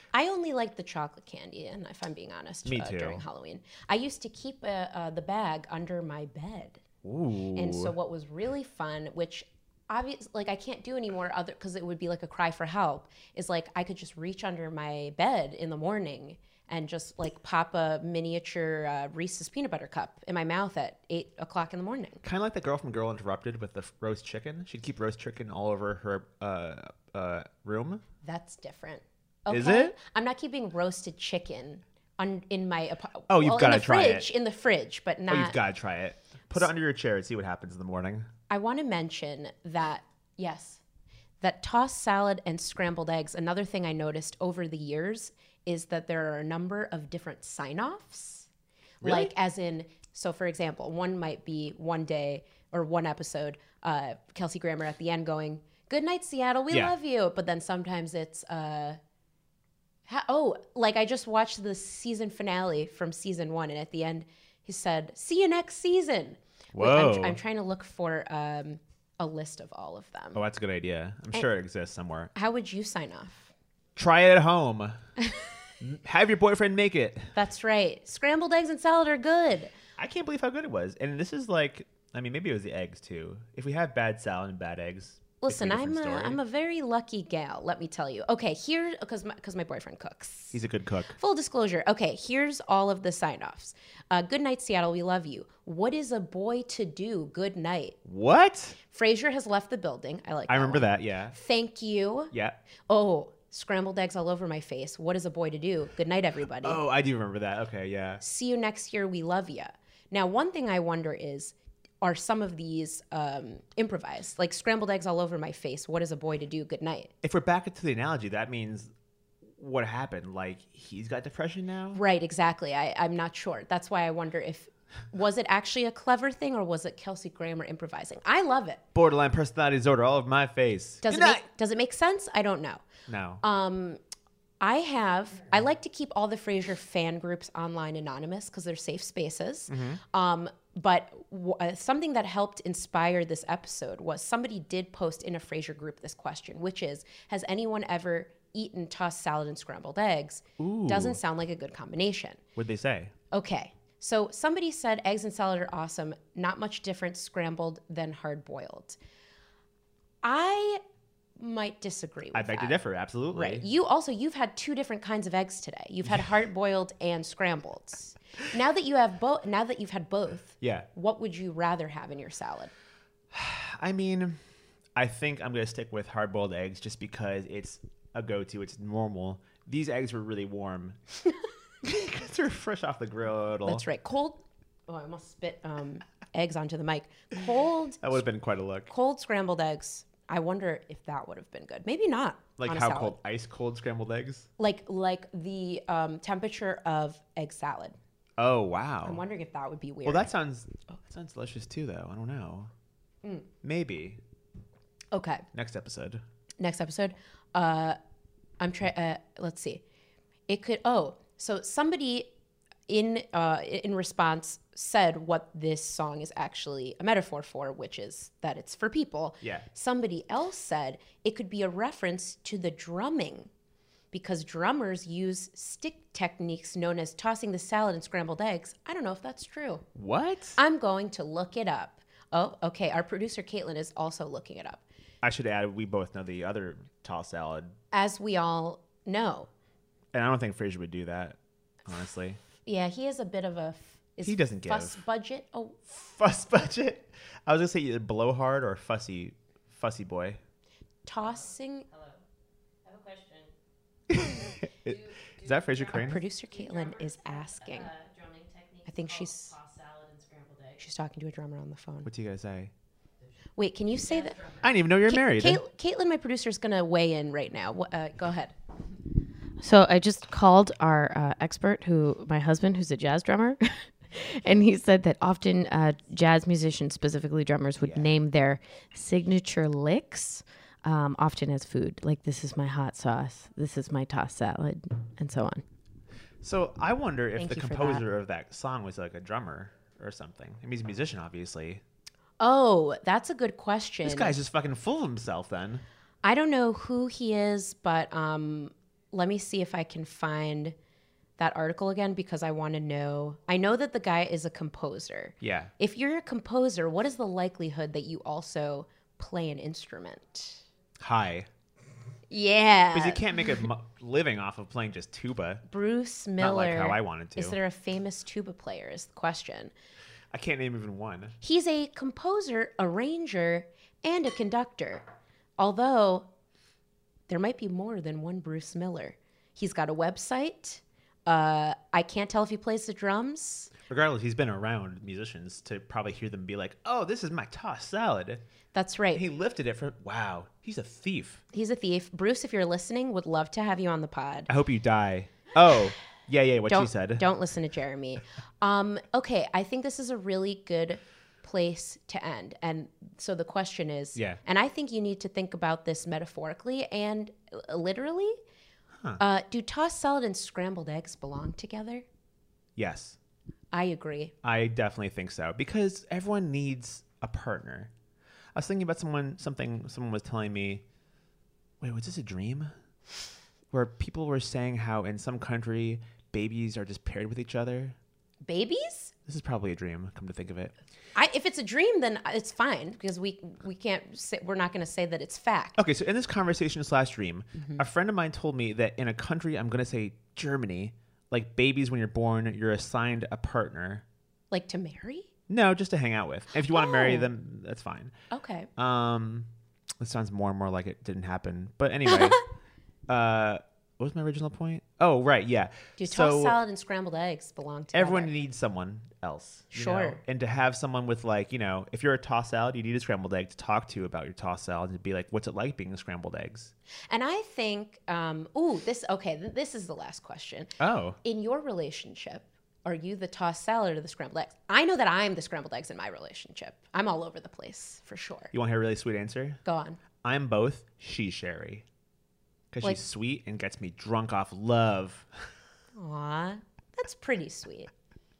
I only like the chocolate candy, and if I'm being honest, Me uh, too. during Halloween, I used to keep uh, uh, the bag under my bed. Ooh. And so what was really fun, which obvious like I can't do anymore other because it would be like a cry for help, is like I could just reach under my bed in the morning and just like pop a miniature uh, Reese's peanut butter cup in my mouth at eight o'clock in the morning. kind of like that girl from Girl Interrupted with the f- roast chicken. She'd keep roast chicken all over her uh, uh, room. That's different. Is it? I'm not keeping roasted chicken on in my apartment. Oh, you've in gotta the try it. fridge, In the fridge, but not. oh, you've got to try it. Put it under your chair and see what happens in the morning. I want to mention that yes, that tossed salad and scrambled eggs. Another thing I noticed over the years is that there are a number of different sign-offs. Really? Like as in, so for example, one might be one day or one episode, uh, Kelsey Grammer at the end going, "Good night, Seattle, we Yeah. love you," but then sometimes it's. Uh, ha- Oh, like I just watched the season finale from season one, and at the end, he said, "See you next season." Wait, I'm, Whoa. I'm trying to look for um, a list of all of them. Oh, that's a good idea. I'm sure it exists somewhere. How would you sign off? Try it at home. Have your boyfriend make it. That's right. Scrambled eggs and salad are good. I can't believe how good it was. And this is like, I mean, maybe it was the eggs too. If we have bad salad and bad eggs, Listen, different I'm a, story. I'm a very lucky gal, let me tell you. Okay, here, because my, 'cause my boyfriend cooks. he's a good cook. Full disclosure. Okay, here's all of the sign offs. Uh, good night, Seattle. We love you. What is a boy to do? Good night. What? Frazier has left the building. I like I remember one. that. Yeah. Thank you. Yeah. Oh, scrambled eggs all over my face. What is a boy to do? Good night, everybody. Oh, I do remember that. Okay. Yeah. see you next year we love you now one thing i wonder is are some of these um, improvised like scrambled eggs all over my face what is a boy to do good night If we're back into the analogy, that means what happened? Like, he's got depression now? right exactly I, i'm not sure that's why i wonder if was it actually a clever thing or was it kelsey grammer improvising i love it Borderline personality disorder all over my face. does Good it Um, night. make, does it make sense i don't know No. I have. I like to keep all the Frasier fan groups online anonymous because they're safe spaces. Um, but w- uh, something that helped inspire this episode was somebody did post in a Frasier group this question, which is, "Has anyone ever eaten tossed salad and scrambled eggs?" Doesn't sound like a good combination. What'd they say? Okay. So somebody said eggs and salad are awesome, not much different scrambled than hard boiled. I might disagree with I beg to that. differ. Absolutely. uh, Right. You also you've had two different kinds of eggs today. You've had hard boiled and scrambled. Now that you have both, now that you've had both, Yeah. what would you rather have in your salad? I mean, I think I'm gonna stick with hard boiled eggs just because it's a go to. It's normal. These eggs were really warm. 'Cause they're fresh off the grill. That's right. Cold. Oh, I almost spit um, eggs onto the mic. Cold, That would have been quite a look. cold scrambled eggs. I wonder if that would have been good. Maybe not. Like on a how salad. cold? Ice cold scrambled eggs. Like like the um, temperature of egg salad. Oh wow. I'm wondering if that would be weird. well, that sounds oh, that sounds delicious too, though. I don't know. Mm. Maybe okay. next episode. next episode. Uh, I'm trying. Uh, let's see. It could. Oh, so somebody in uh, in response said what this song is actually a metaphor for, which is that it's for people. Yeah. Somebody else said it could be a reference to the drumming. Because drummers use stick techniques known as tossing the salad and scrambled eggs. I don't know if that's true. What? I'm going to look it up. Oh, okay. Our producer, Caitlin, is also looking it up. I should add, we both know the other toss salad, As we all know, and I don't think Fraser would do that. Honestly, Yeah, he is a bit of a. f- Is He doesn't fuss give. budget. Oh, fuss budget. I was gonna say either blowhard or fussy, fussy boy. tossing. Hello. I have a question. It- Is that Fraser Crane? Producer Caitlin is asking. I think she's she's talking to a drummer on the phone. What do you guys say? Wait, can you say that? I didn't even know you were Ca- married. Cait- Caitlin, my producer, is gonna weigh in right now. Wh- Uh, go ahead. So I just called our uh, expert, who my husband, who's a jazz drummer, and he said that often uh, jazz musicians, specifically drummers, would name their signature licks um, often as food. Like this is my hot sauce, this is my tossed salad, and so on. So I wonder if Thank the you for that. composer of that song was like a drummer or something. I mean, he's a musician, obviously. Oh, that's a good question. This guy's just fucking full of himself. Then I don't know who he is, but um, let me see if I can find that article again because I want to know. I know that the guy is a composer. yeah, If you're a composer, what is the likelihood that you also play an instrument? hi. Because Yeah. you can't make a mu- living off of playing just tuba. Bruce Miller. Not like how I wanted to. Is there a famous tuba player? Is the question. I can't name even one. He's a composer, arranger, and a conductor. Although there might be more than one Bruce Miller. He's got a website. Uh, I can't tell if he plays the drums. Regardless, he's been around musicians to probably hear them be like, "Oh, this is my tossed salad." That's And right. he lifted it for. Wow, he's a thief. He's a thief. Bruce, if you're listening, would love to have you on the pod. I hope you die. Oh, yeah, yeah. What Don't she said. don't listen to Jeremy. Um, okay, I think this is a really good place to end. And so the question is, Yeah. And I think you need to think about this metaphorically and uh, literally. Uh, do tossed salad and scrambled eggs belong together? Yes, I agree. I definitely think so because everyone needs a partner. I was thinking about someone. Something someone was telling me. Wait, was this a dream? Where people were saying how in some country babies are just paired with each other. Babies? This is probably a dream. Come to think of it. I, if it's a dream, then it's fine because we we can't say, we're not going to say that it's fact. Okay, so in this conversation slash dream, Mm-hmm. a friend of mine told me that in a country, I'm gonna say Germany, like babies when you're born, you're assigned a partner. Like to marry? No, just to hang out with. If you want to marry Oh. them, that's fine. Okay. Um, this sounds more and more like it didn't happen. But anyway, uh, what was my original point? Oh, right, yeah. Do tossed so salad and scrambled eggs belong together? everyone needs someone else. you know? Sure. And to have someone with like, you know, if you're a toss salad, you need a scrambled egg to talk to about your toss salad and be like, what's it like being scrambled eggs? And I think, um, ooh, this okay. Th- this is the last question. Oh. In your relationship, are you the tossed salad or the scrambled eggs? I know that I'm the scrambled eggs in my relationship. I'm all over the place for sure. You want to hear a really sweet answer? Go on. I'm both. She's Sherry. Because Like- she's sweet and gets me drunk off love. Aw, that's pretty sweet.